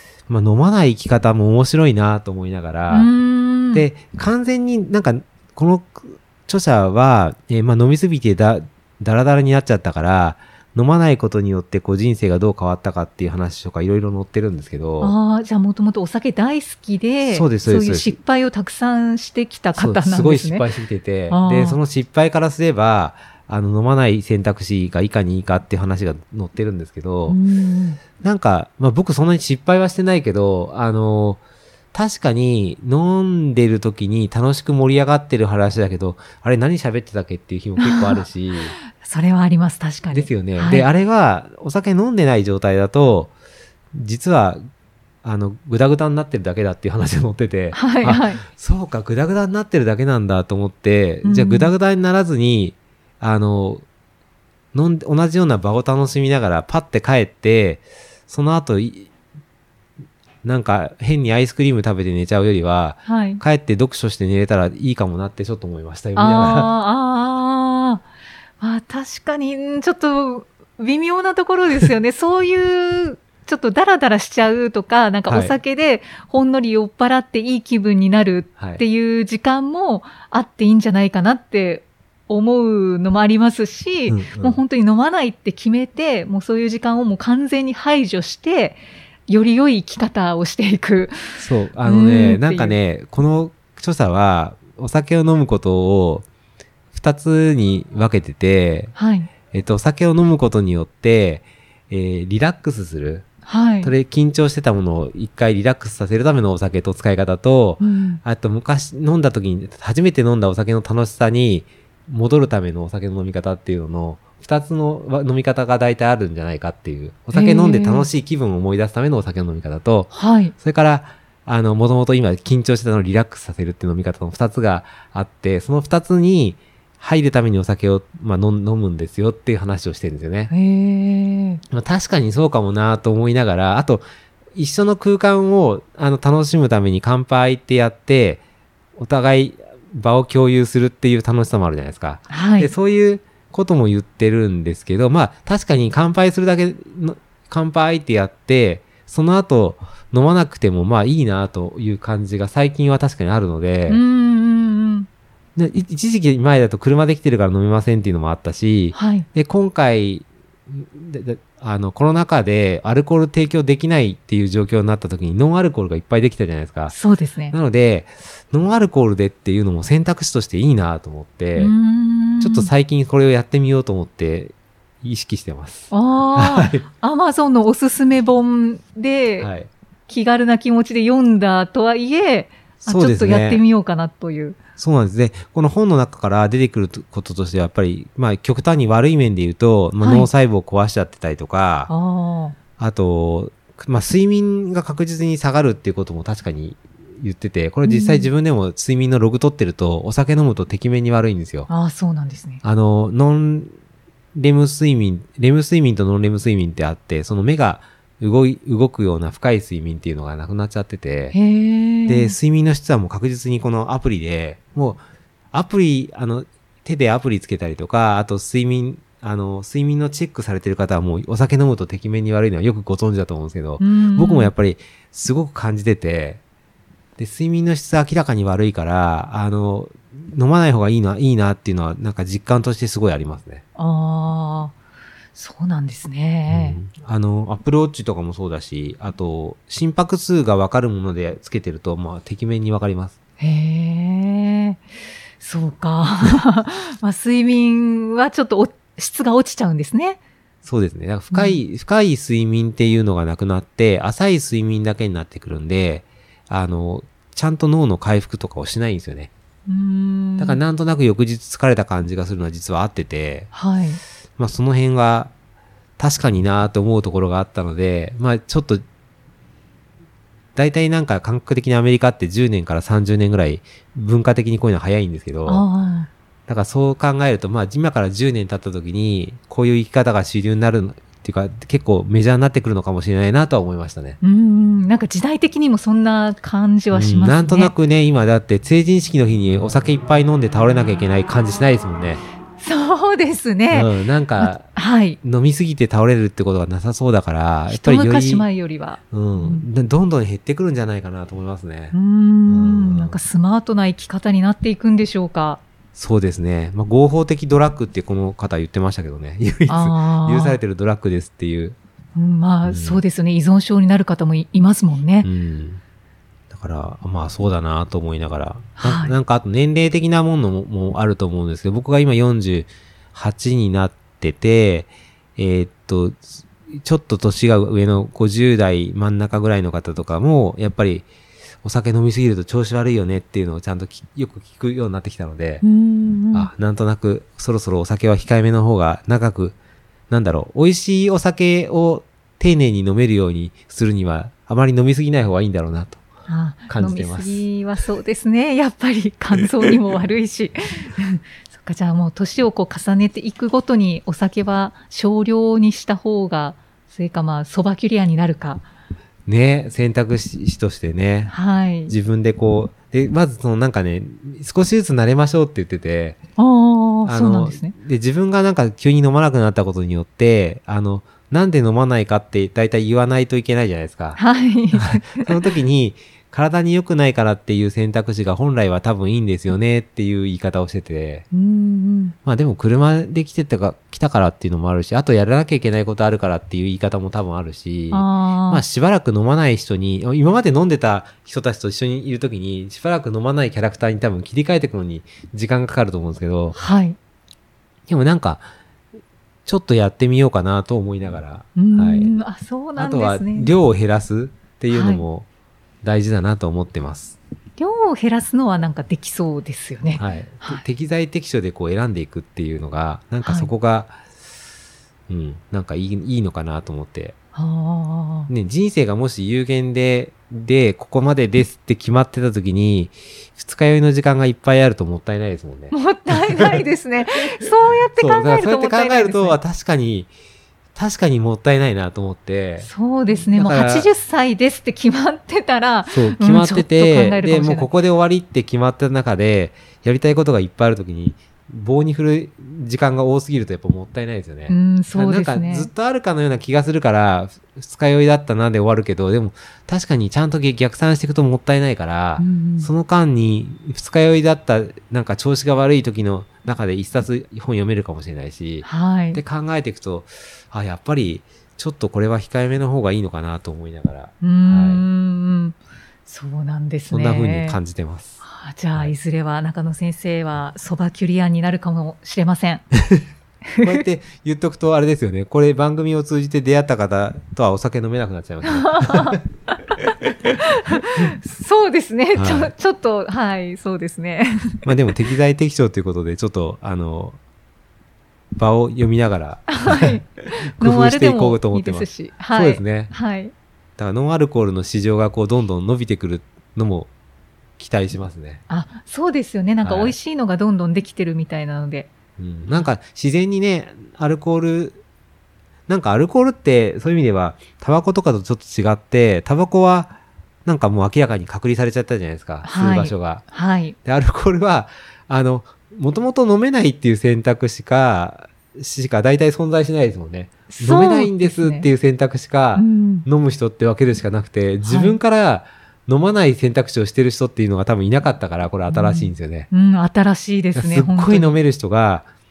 まあ飲まない生き方も面白いなと思いながうら、ーん。、で、完全になんか、この著者は、えーまあ飲みすぎてだ、だらだらになっちゃったから、飲まないことによってこう人生がどう変わったかっていう話とかいろいろ載ってるんですけど、ああ、じゃあもともとお酒大好きで、そうですそうですいう失敗をたくさんしてきたそ方うなんですね。すごい失敗してきててあ、ーで、その失敗からすれば、あの、飲まない選択肢がいかにいいかっていう話が載ってるんですけど、うんなんか、まあ僕そんなに失敗はしてないけど、あの、確かに飲んでる時に楽しく盛り上がってる話だけど、あれ何喋ってたっけっていう日も結構あるし、そ れはあります、確かに。ですよね。はいで、あれはお酒飲んでない状態だと、実は、あの、ぐだぐだになってるだけだっていう話が載ってて、はい、あはい。そうか、ぐだぐだになってるだけなんだと思って、うんじゃあぐだぐだにならずに、あの、飲んで同じような場を楽しみながらパッて帰って、その後、いなんか変にアイスクリーム食べて寝ちゃうよりは、はい。帰って読書して寝れたらいいかもなってちょっと思いました。読みながら。あーあー、まあ確かに、んちょっと微妙なところです よね。そういう、ちょっとダラダラしちゃうとか、なんかはおい酒でほんのり酔っ払っていい気分になるはってい。いう時間もあっていいんじゃないかなって思うのもありますし、うんうもうん本当に飲まないって決めて、もうそういう時間をもう完全に排除して、より良い生き方をしていく。そう、あのうーんっていね、うなんかね、この著者は、お酒を飲むことを二つに分けてて、はい。えっと、お酒を飲むことによって、えーリラックスする。はいそ。れ、緊張してたものを一回リラックスさせるためのお酒と使い方とう、んあと、昔飲んだ時に、初めて飲んだお酒の楽しさに戻るためのお酒の飲み方っていうのの、二つのわ飲み方が大体あるんじゃないかっていう。お酒飲んで楽しい気分を思い出すためのお酒の飲み方と、はい。それから、あの、もともと今緊張してたのをリラックスさせるっていう飲み方の二つがあって、その二つに入るためにお酒を、まあ、飲ん飲むんですよっていう話をしてるんですよね。へえ。まあ、確かにそうかもなと思いながら、あと、一緒の空間をあの楽しむために乾杯ってやって、お互い場を共有するっていう楽しさもあるじゃないですか。はい。でそういうことも言ってるんですけど、まあ確かに乾杯するだけの、乾杯ってやって、その後飲まなくてもまあいいなという感じが最近は確かにあるので、うんうんうん。でい一時期前だと車で来てるから飲みませんっていうのもあったし、はい。で、今回でであのコロナ禍でアルコール提供できないっていう状況になった時にノンアルコールがいっぱいできたじゃないですか。そうですね。なので、ノンアルコールでっていうのも選択肢としていいなと思って、ちょょっと最近これをやってみようと思って意識してます。ああ、アマゾンのおすすめ本ではい。気軽な気持ちで読んだとはいえ、あちそうょでっとすやってみね。ようかなという。そうなんですね。この本の中から出てくることとしては、やっぱり、まあ、極端に悪い面で言うと、まあはい脳細胞を壊しちゃってたりとか、ああと、まあ、睡眠が確実に下がるっていうことも確かに言ってて、これ実際自分でも睡眠のログ取ってると、お酒飲むとてきめんに悪いんですよあ。。ああ、そうなんですね。あの、ノンレム睡眠、レム睡眠とノンレム睡眠ってあって、その目が動い、動くような深い睡眠っていうのがなくなっちゃってへて、え。で、睡眠の質はもう確実にこのアプリで、もうアプリ、あの、手でアプリつけたりとか、あと睡眠、あの、睡眠のチェックされてる方はもうお酒飲むとてきめんに悪いのはよくご存知だと思うんですけど、僕もやっぱぱりすごく感じてて、で、睡眠の質は明らかに悪いから、あの、飲まない方がいいな、いいなっていうのは、なんか実感としてすごいありますね。ああ、そうなんですねう。んあの、アップルウォッチとかもそうだし、あと、心拍数がわかるものでつけてると、まあ、てきめんにわかります。へえ。そうか。 まあ、睡眠はちょっとお質が落ちちゃうんですね。そうですね。だから深い、深い睡眠っていうのがなくなって、浅い睡眠だけになってくるんで、あの、ちゃんと脳の回復とかをしないんですよね。うーんだからなんとなく翌日疲れた感じがするのは実は合ってて、はい。まあ、その辺は確かになと思うところがあったので、まあ、ちょっと、大体なんか感覚的にアメリカって10年から30年ぐらい文化的にこういうのは早いんですけど、あだからそう考えると、まあ今から10年経った時に、こういう生き方が主流になるっていうか、結構メジャーになってくるのかもしれないなとは思いましたね。あ。うーん。なんか時代的にもそんな感じはしますね。うんなんとな。くね、今だって成人式の日にお酒いっぱい飲んで倒れなきゃいけない感じしないですもんね。そうですね。うん、なんか、はい。飲みすぎて倒れるってことがなさそうだから、やっぱ一りよ昔り、前よりは。うん、どどんどん減ってくるんじゃないかなと思いますねうー。。うんんなんかスマートな生き方になっていくんでしょうか。そうですね。まあ、合法的ドラッグってこの方言ってましたけどね。 唯一、許ああ。されてるドラッグですっていう。うんまうあ、んそうですよね。依存症になる方もいいますもんねう。ん。だから、まあそうだなと思いながら。はないなんかあと年齢的なものももあると思うんですけど、僕が今48になってて、えーっと、ちょっと年が上の50代真ん中ぐらいの方とかも、やっぱりお酒飲みすぎると調子悪いよねっていうのをちゃんときよく聞くようになってきたのでう、んうんあ、なんとなくそろそろお酒は控えめの方が長く、なんだろう、美味しいお酒を丁寧に飲めるようにするには、あまり飲みすぎない方がいいんだろうなと。あ感じてます飲みすぎはそうですね。 やっぱり肝臓にも悪いし。 うんそっか、じゃあもう年をこう重ねていくごとにお酒は少量にした方が、それかまあ、ソバキュリアにな るか。ね、選択肢としてね、はい。自分でこう、で、まずそのなんかね、少しずつ慣れましょうって言ってて、ああ、あそうなんのですね。自分がなんか急に飲まなくなったことによって、あの、なんで飲まないかって大体言わないといけないじゃないですか。はい。 その時に、体に良くないからっていう選択肢が本来は多分いいんですよねっていう言い方をしてて、 うんまあでも車で来てたか、来たからっていうのもあるし、あとやらなきゃいけないことあるからっていう言い方も多分あるしうん。、あまああ、しばらく飲まない人に、今まで飲んでた人たちと一緒にいるときに、しばらく飲まないキャラクターに多分切り替えていくのに時間がかかると思うんですけど、はい。でもなんか、ちょっとやってみようかなと思いながら、うんはい。あ、そうなあんとではすね。量を減らすっていうのも大事だなと思ってます。量を減らすのはなんかできそうですよね。はい。はいて適材適所でこう選んでいくっていうのが、なんかそこが、うん、なんかいいいいのかなと思ってああ。ね、人生がもし有限で、で、ここまでですって決まってた時に、二日酔いの時間がいっぱいあるともったいないですもんね。もったいないで すね。そうやってそう、考だかえらるそうやとっもて考ったいなえいるですと、あね。確かに、確かにもったいないなと思って、そうですね。もうだから80歳ですって決まってたら、そう、決まってちょて、っと考えるかもしれないで、もうここで終わりって決まった中で、やりたいことがいっぱいある時に、棒に振る時間が多すぎるとやっぱもったいないですよね。うん、そうですなんねかずっ。とあるかのような気がするから、二日酔いだったなで終わるけど、でも確かにちゃんと逆算していくともったいないから、うんうんその間に二日酔いだったなんか調子が悪い時の中で一冊本読めるかもしれないし、はいで。考えていくと、あ、やっぱりちょっとこれは控えめの方がいいのかなと思いながら、うーん、そうなんですそね。んな風に感じてます。あじゃあ、はいいずれは中野先生はそばキュリアンになるかもしれま せん。こうやって言っとくとあれですよね。これ番組を通じて出会った方とはお酒飲めなくなっちゃいますね。そうですね。ちはょいちょっと、はい、そうで すね。まあでも適材適所ということで、ちょっと、あの、場を読みながら、はい。工夫していこうと思ってますノンアルでもいいですし。はい。そうですね。はい。だからノンアルコールの市場がこうどんどん伸びてくるのも期待しますね。あ、そうですよね。なんかはい美味しいのがどんどんできてるみたいなので。うん、なんか自然にね、アルコール、なんかアルコールってそういう意味では、タバコとかとちょっと違って、タバコはなんかもう明らかに隔離されちゃったじゃないですか、吸はうい場所が。はい。で、アルコールは、あの、もともと飲めないっていう選択しか、しか大体存在しないですもんね。飲めないんですっていいう選択肢かう、ん。飲む人ってわけでしかなくて、自分から飲まない選択肢をしてる人っていうのが多分いなかったから、これ新しいんですよね。うん、新しいですね。すっ本ご当いに飲める人が、